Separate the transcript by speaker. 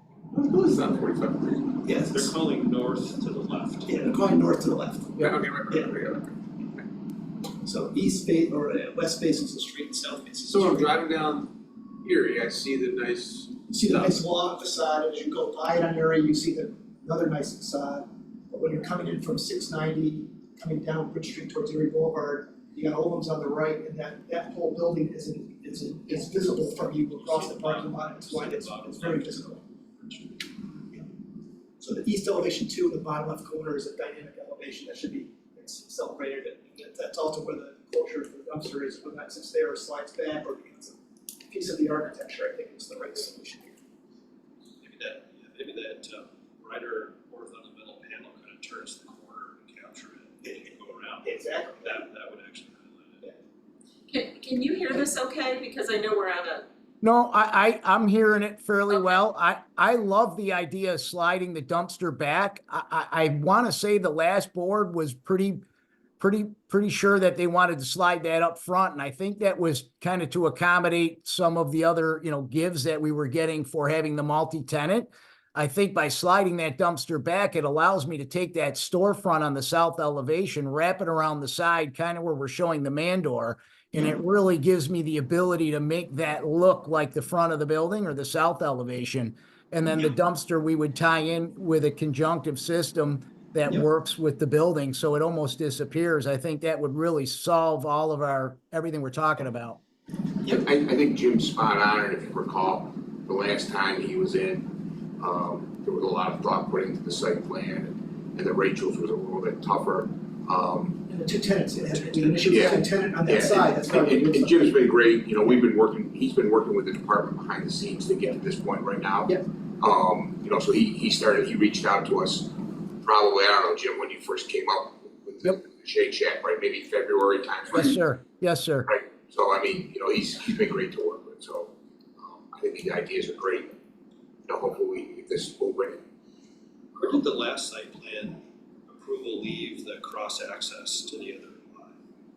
Speaker 1: Well, it's not forty-five degrees.
Speaker 2: Yes,
Speaker 3: they're calling north to the left.
Speaker 2: yeah, they're going north to the left,
Speaker 1: Yeah, okay, right, right, right, right.
Speaker 2: so east face, or uh, west faces the street and south faces the
Speaker 1: So
Speaker 2: street.
Speaker 1: when I'm driving down Erie, I see the nice,
Speaker 2: See the nice log facade, as you go by it on Erie, you see the, another nice facade. But when you're coming in from six ninety, coming down Bridge Street towards Erie Boulevard, you got Olam's on the right, and that, that whole building isn't, isn't, is visible from you across the parking lot, it's wide, it's, it's very visible. So the east elevation two in the bottom left corner is a dynamic elevation that should be celebrated, and that- that's also where the closure for the dumpster is, when that sits there, slides back, or becomes a piece of the architecture, I think is the right solution here.
Speaker 3: Maybe that, yeah, maybe that um, brighter horizontal panel kind of turns the corner and capture it, and you go around,
Speaker 2: Exactly.
Speaker 3: that, that would actually highlight it.
Speaker 4: Can, can you hear this okay? Because I know we're on a,
Speaker 5: No, I, I, I'm hearing it fairly
Speaker 4: Okay.
Speaker 5: well. I, I love the idea of sliding the dumpster back. I, I, I want to say the last board was pretty, pretty, pretty sure that they wanted to slide that up front. And I think that was kind of to accommodate some of the other, you know, gives that we were getting for having the multi-tenant. I think by sliding that dumpster back, it allows me to take that storefront on the south elevation, wrap it around the side, kind of where we're showing the mandor. And it really gives me the ability to make that look like the front of the building or the south elevation. And then the dumpster, we would tie in with a conjunctive system that
Speaker 2: Yeah.
Speaker 5: works with the building, so it almost disappears. I think that would really solve all of our, everything we're talking about.
Speaker 1: I, I think Jim's spot on, and if you recall, the last time he was in, um, there was a lot of thought put into the site plan, and the Rachel's was a little bit tougher. Um,
Speaker 2: Two tenants, it had to be an issue with
Speaker 1: Yeah.
Speaker 2: two tenant on
Speaker 1: Yeah,
Speaker 2: that side, that's why
Speaker 1: And,
Speaker 2: we
Speaker 1: and-
Speaker 2: did
Speaker 1: and Jim's
Speaker 2: something.
Speaker 1: been great, you know, we've been working, he's been working with the department behind the scenes to get to this point right now.
Speaker 2: Yep.
Speaker 1: Um, you know, so he, he started, he reached out to us, probably, I don't know, Jim, when you first came up with the Shake Shack, right, maybe February
Speaker 5: Yes,
Speaker 1: timeframe.
Speaker 5: sir. Yes, sir.
Speaker 1: So, I mean, you know, he's, he's been great to work with, so, um, I think the ideas are great. You know, hopefully, if this will bring it.
Speaker 3: Where did the last site plan approval leave the cross access to the other lot?